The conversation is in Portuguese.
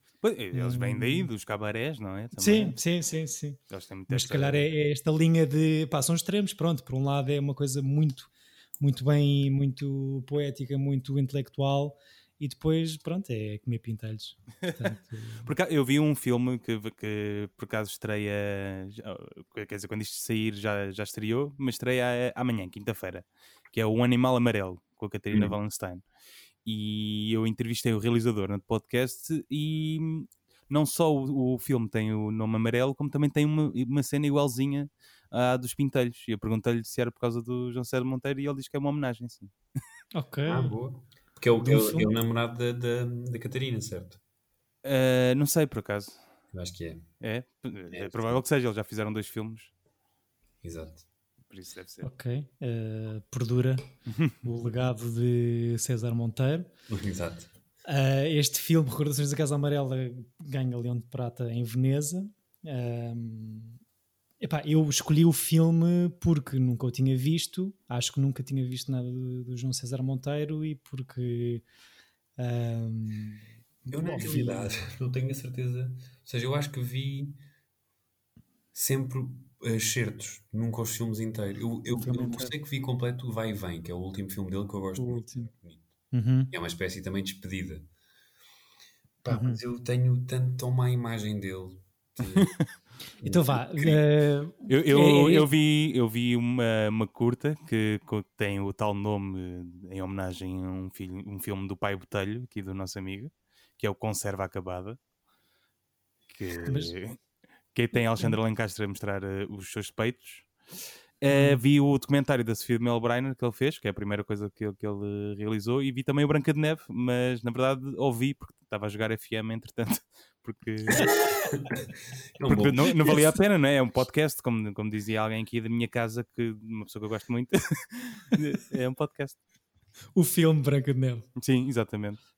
Eles vêm daí, dos cabarés, não é? Sim, Também. sim, sim, sim. Eles têm Mas se calhar é, é esta linha de pá, são extremos, pronto, por um lado é uma coisa muito, muito bem, muito poética, muito intelectual, e depois, pronto, é comer pintelhos. Portanto, eu vi um filme que, que por acaso estreia, quer dizer, quando isto sair já, já estreou, mas estreia amanhã, quinta-feira, que é O Animal Amarelo, com a Catarina Hum. Wallenstein. E eu entrevistei o realizador no podcast e não só o, o filme tem o nome amarelo, como também tem uma, uma cena igualzinha à dos Pintelhos. E eu perguntei-lhe se era por causa do João César Monteiro e ele diz que é uma homenagem, sim. ok. Ah, boa. Porque é o, é o- é o namorado da, da, da Catarina, certo? Ah, não sei, por acaso. Eu acho que é. É, é, É, provável que seja, eles já fizeram dois filmes, Exato. Por isso deve ser. Ok, eh, perdura o legado de César Monteiro. Exato. Uh, este filme, Recordações da Casa Amarela, ganha Leão de Prata em Veneza. Um, epá, eu escolhi o filme porque nunca o tinha visto, acho que nunca tinha visto nada do, do João César Monteiro e porque um, Eu, na realidade, não tenho a certeza. Ou seja, eu acho que vi sempre excertos, nunca os filmes inteiros. Eu, eu, eu sei que vi completo o Vai e Vem, que é o último filme dele que eu gosto o muito. Uhum. É uma espécie também de despedida. Pá, uhum. mas eu tenho tanto tão má imagem dele. então vá. Uh, eu, eu, eu, vi, eu vi uma, uma curta que tem o tal nome em homenagem a um, filho, um filme do Pai Botelho, aqui do nosso amigo, que é o Conserva Acabada. Que, mas... que tem Alexandre Lencastre a mostrar uh, os seus peitos. Uh, vi o documentário da Sofia de Mel Brainer que ele fez, que é a primeira coisa que ele, que ele realizou, e vi também o Branca de Neve, mas na verdade ouvi porque estava a jogar FM entretanto, porque, é porque não, não, valia a pena, não é? É um podcast, como, como dizia alguém aqui da minha casa, que uma pessoa que eu gosto muito, é um podcast. O filme Branca de Neve. Sim, exatamente.